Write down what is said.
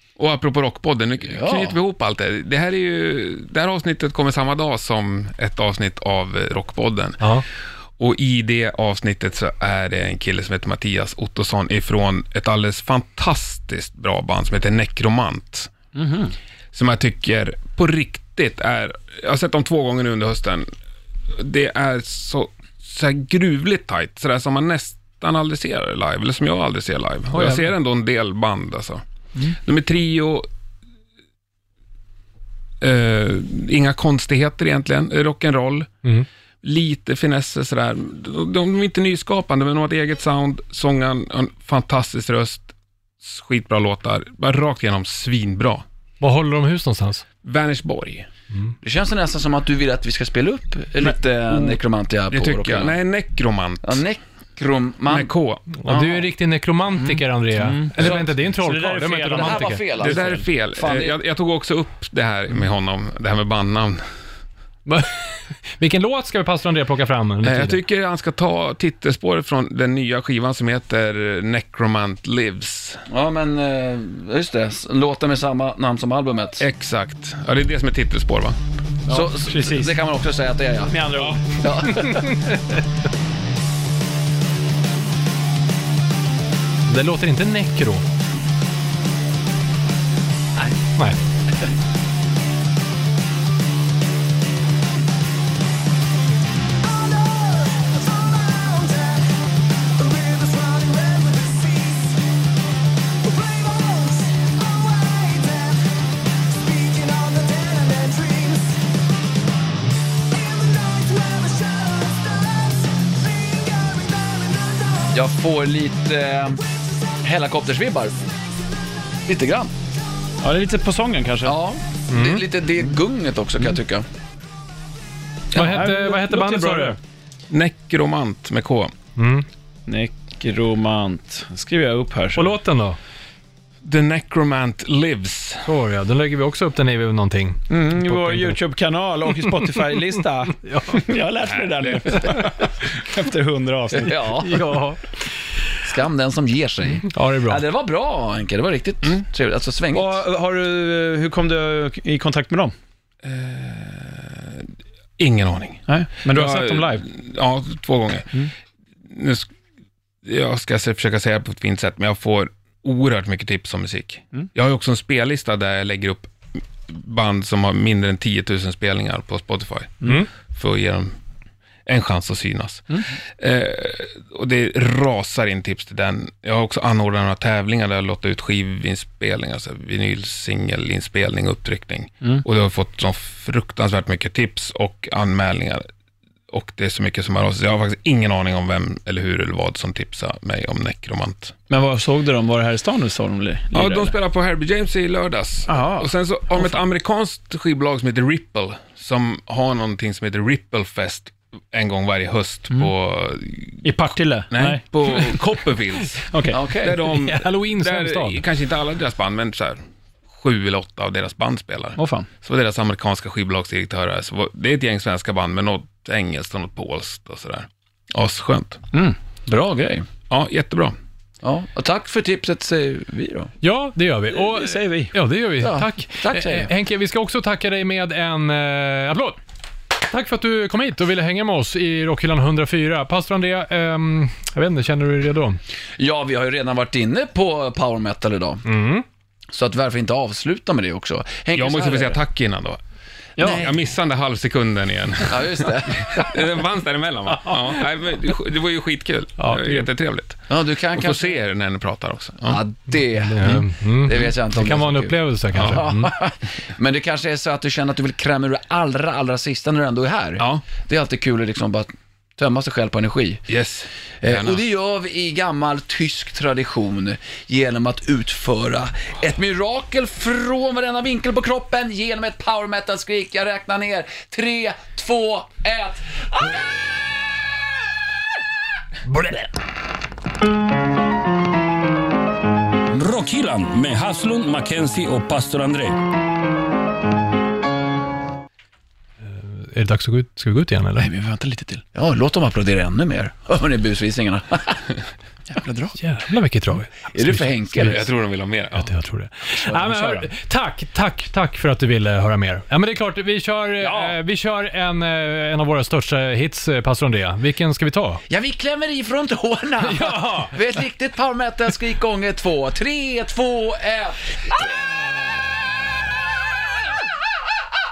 och apropå Rockpodden, nu Ja. knyter vi ihop allt det. Det här, är ju, det här avsnittet kommer samma dag som ett avsnitt av eh, Rockpodden. Ja. Och i det avsnittet så är det en kille som heter Mattias Ottosson ifrån ett alldeles fantastiskt bra band som heter Necromant. Som jag tycker på riktigt är, jag har sett dem två gånger nu under hösten. Det är så, så här gruvligt tajt, så där som man nästan aldrig ser det live, eller som jag aldrig ser live. Och jag ser ändå en del band alltså. De är trio, eh, inga konstigheter egentligen, rock'n'roll Mm. lite finesser sådär. De, de är inte nyskapande, men de har ett eget sound. Sångaren har en fantastisk röst, skitbra låtar. Bara rakt igenom svinbra. Var håller de hus någonstans? Vänersborg, Det känns nästan som att du vill att vi ska spela upp lite nekromantia på det tycker jag. Rockland. Nej, Necromant. Ja, nekromant. Med K. Ja, du är ju riktig nekromantiker, Andrea. Eller vänta, det är det där en är trollkarl. De är fel. inte Det det här var romantiker. fel Det Mm. alltså. där är fel. Fan, det- Eh, Jag, jag tog också upp det här med honom, det här med bandnamn. Vilken låt ska vi pastor Andrea plocka fram? under Eh, Jag tiden? tycker han ska ta titelspåret från den nya skivan som heter Necromant Lives. Ja, men eh, just det. Låten med samma namn som albumet. Exakt. Ja, det är det som är titelspår va? så, så- precis. Det kan man också säga att det är, ja. Med andra ord. ja. Det låter inte nekro. Nej. Jag får lite eh, helikoptersvibbar. Lite grann. Ja, det är lite på sången kanske. Ja, det är lite det gunget också kan jag tycka. Vad hette, vad Låter hette bandet bra sa du? det. Necromant med K. Nekromant. skriver jag upp här. så. Och låten då? The Necromant Lives. Så ja, den lägger vi också upp den i någonting. Mm, i vår YouTube-kanal och i Spotify-lista. Jag har lärt mig det där nu. Efter hundra avsnitt. Ja, Ja. skam den som ger sig. ja, det är bra. Ja, det var bra Henke, det var riktigt trevligt. Alltså svängigt. Och har du, hur kom du i kontakt med dem? Ingen aning. Nej, men du har Ja, eh, sett dem live? Mm. Ja, två gånger. Nu sk- jag ska se- försöka säga det på ett fint sätt, men jag får oerhört mycket tips om musik. Mm. Jag har ju också en spellista där jag lägger upp band som har mindre än 10 000 spelningar på Spotify. Mm. För att ge dem en chans att synas. Eh, och det rasar in tips till den. Jag har också anordnat några tävlingar där jag låtit ut skivinspelningar, alltså vinylsingelinspelning och upptryckning. Mm. Och det har fått så fruktansvärt mycket tips och anmälningar och det är så mycket som har av sig. Jag har faktiskt ingen aning om vem eller hur eller vad som tipsade mig om Necromant. Men var såg du dem? Var det här i stan du såg dem? li- lira, Ja, de eller? spelar på Herbie James i lördags. Aha. Och sen så har de ett amerikanskt skivbolag som heter Ripple, som har någonting som heter Ripple Fest en gång varje höst på, I Partille? nej, på Copperfields. Okej. Okej. Där de, Halloween där, hemstad. kanske inte alla deras band, men så här, sju eller åtta av deras band spelar. Åh fan. Så var deras amerikanska skivbolagsdirektörer, så var, det är ett gäng svenska band med något engelskt och något polskt och sådär. Asskönt. Mm. Bra grej. Ja, jättebra. Ja, och tack för tipset säger vi då. Ja, det gör vi. Det Och, säger vi. ja, det gör vi. Ja, Tack. tack säger jag. Eh, Henke, vi ska också tacka dig med en eh, applåd. Tack för att du kom hit och ville hänga med oss i Rockhyllan 104. Pastor André, ehm, jag vet inte, känner du dig redo? Ja, vi har ju redan varit inne på power metal idag. Så att varför inte avsluta med det också? Henke, Jag så måste här få är säga det. tack innan då. Ja. Ja, jag missade den där halvsekunden igen. Ja, just det. Den fanns däremellan va? Ja, nej, men det var ju skitkul. Ja, det var jättetrevligt. Ja, du kan Och få kanske... se er när ni pratar också. Ja. Ja, det, det vet jag inte om Det kan är vara en så kul. upplevelse kanske. Ja. Men det kanske är så att du känner att du vill kräma ur det allra, allra sista när du ändå är här. Ja. Det är alltid kul att liksom bara tömma sig själv på energi. Yes. Eh, Gärna. och det gör vi i gammal tysk tradition genom att utföra ett mirakel från varenda vinkel på kroppen genom ett power metal-skrik. Jag räknar ner. Tre, två, ett. Ah! Rockhyllan med Haslund, Mackenzie och pastor André. Är det dags att gå ut? Ska vi gå ut igen eller? Vi väntar lite till. Ja, låt dem applådera ännu mer. Hörni, busvisningarna. Jävla drag. Jävlar vilket drag. Är det för Henke? eller? Jag tror de vill ha mer. Ja. Jag tror det. Ja, men, hör, tack, tack, tack för att du ville höra mer. Ja, men det är klart, vi kör, eh, vi kör en, eh, en av våra största hits, eh, pastor André. Vilken ska vi ta? Ja, vi klämmer i från tårna. Ja. Vi är ett riktigt power metal-skrik gånger två. Tre, två, ett.